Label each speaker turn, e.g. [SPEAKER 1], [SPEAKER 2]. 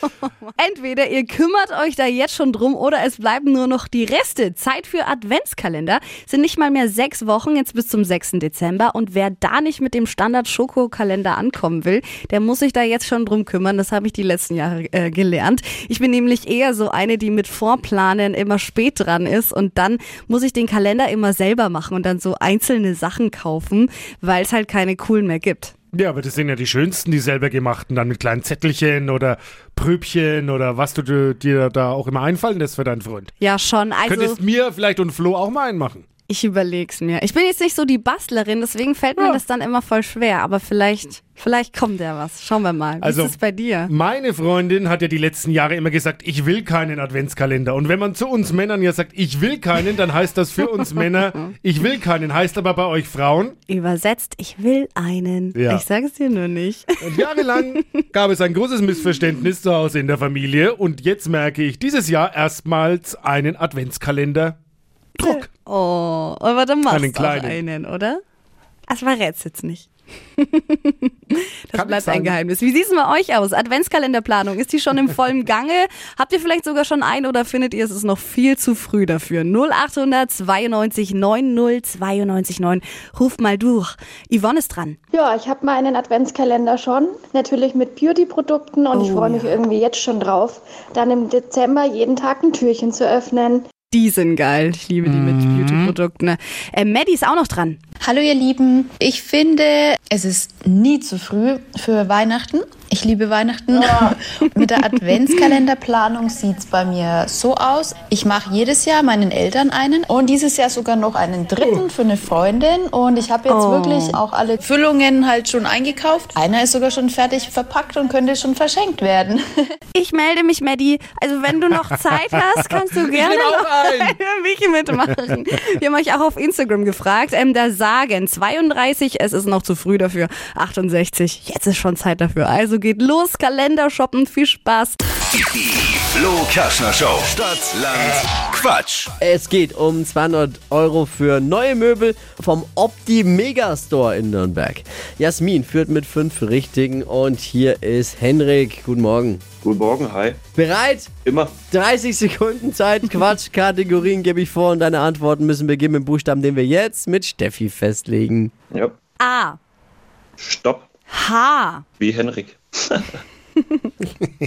[SPEAKER 1] Entweder ihr kümmert euch da jetzt schon drum oder es bleiben nur noch die Reste. Zeit für Adventskalender sind nicht mal mehr sechs Wochen, jetzt bis zum 6. Dezember und wer da nicht mit dem Standard Schokokalender ankommen will, der muss sich da jetzt schon drum kümmern, das habe ich die letzten Jahre äh, gelernt. Ich bin nämlich eher so eine, die mit Vorplanen immer spät dran ist und dann muss ich den Kalender immer selber machen und dann so einzelne Sachen kaufen, weil es halt keine coolen mehr gibt.
[SPEAKER 2] Ja, aber das sind ja die schönsten, die selber gemachten, dann mit kleinen Zettelchen oder Pröbchen oder was du dir- dir da auch immer einfallen lässt für deinen Freund.
[SPEAKER 1] Ja, schon. Also
[SPEAKER 2] Könntest mir vielleicht und Flo auch mal einen machen.
[SPEAKER 1] Ich überleg's mir. Ich bin jetzt nicht so die Bastlerin, deswegen fällt mir das dann immer voll schwer. Aber vielleicht, vielleicht kommt ja was. Schauen wir mal. Wie
[SPEAKER 2] Also-
[SPEAKER 1] ist es bei dir?
[SPEAKER 2] Meine Freundin hat ja die letzten Jahre immer gesagt, ich will keinen Adventskalender. Und wenn man zu uns Männern ja sagt, ich will keinen, dann heißt das für uns Männer, ich will keinen. Heißt aber bei euch Frauen,
[SPEAKER 1] Übersetzt, ich will einen.
[SPEAKER 2] Ja.
[SPEAKER 1] Ich sag's dir nur nicht.
[SPEAKER 2] Und jahrelang gab es ein großes Missverständnis zu Hause in der Familie. Und jetzt merke ich dieses Jahr erstmals einen Adventskalender. Druck.
[SPEAKER 1] Oh, aber dann machst
[SPEAKER 2] Einen
[SPEAKER 1] du auch
[SPEAKER 2] kleinen.
[SPEAKER 1] einen, oder? Das verrät's jetzt nicht. das bleibt
[SPEAKER 2] Kann nicht
[SPEAKER 1] ein
[SPEAKER 2] sein.
[SPEAKER 1] Geheimnis. Wie sieht's bei euch aus? Adventskalenderplanung, ist die schon im vollen Gange? Habt ihr vielleicht sogar schon einen oder findet ihr, es ist noch viel zu früh dafür? 0800 92 90 92 9. Ruf mal durch. Yvonne ist dran.
[SPEAKER 3] Ja, ich habe mal einen Adventskalender schon, natürlich mit Beauty-Produkten und ich freue mich irgendwie jetzt schon drauf, dann im Dezember jeden Tag ein Türchen zu öffnen.
[SPEAKER 1] Die sind geil. Ich liebe die mit Beauty-Produkten. ne? Äh, Maddie ist auch noch dran.
[SPEAKER 4] Hallo ihr Lieben, ich finde, es ist nie zu früh für Weihnachten. Ich liebe Weihnachten. Mit der Adventskalenderplanung sieht es bei mir so aus. Ich mache jedes Jahr meinen Eltern einen und dieses Jahr sogar noch einen dritten für eine Freundin. Und ich habe jetzt
[SPEAKER 1] Oh.
[SPEAKER 4] wirklich auch alle Füllungen halt schon eingekauft. Einer ist sogar schon fertig verpackt und könnte schon verschenkt werden.
[SPEAKER 1] Ich melde mich, Maddie. Also wenn du noch Zeit hast, kannst du gerne noch für mich mitmachen. Wir haben euch auch auf Instagram gefragt. Ähm, da sagen 32, es ist noch zu früh dafür. 68, jetzt ist schon Zeit dafür. Also geht los, Kalender shoppen, viel Spaß.
[SPEAKER 5] Die Flo Kerschner Show. Stadt, Land, Quatsch.
[SPEAKER 6] Es geht um 200 Euro für neue Möbel vom Opti Megastore in Nürnberg. Jasmin führt mit fünf Richtigen und hier ist Henrik. Guten Morgen.
[SPEAKER 7] Guten Morgen, hi.
[SPEAKER 6] Bereit?
[SPEAKER 7] Immer.
[SPEAKER 6] 30 Sekunden Zeit, Quatsch, Kategorien gebe ich vor und deine Antworten müssen beginnen mit dem Buchstaben, den wir jetzt mit Steffi festlegen.
[SPEAKER 7] Ja.
[SPEAKER 1] A.
[SPEAKER 7] Stopp.
[SPEAKER 1] H.
[SPEAKER 7] Wie Henrik.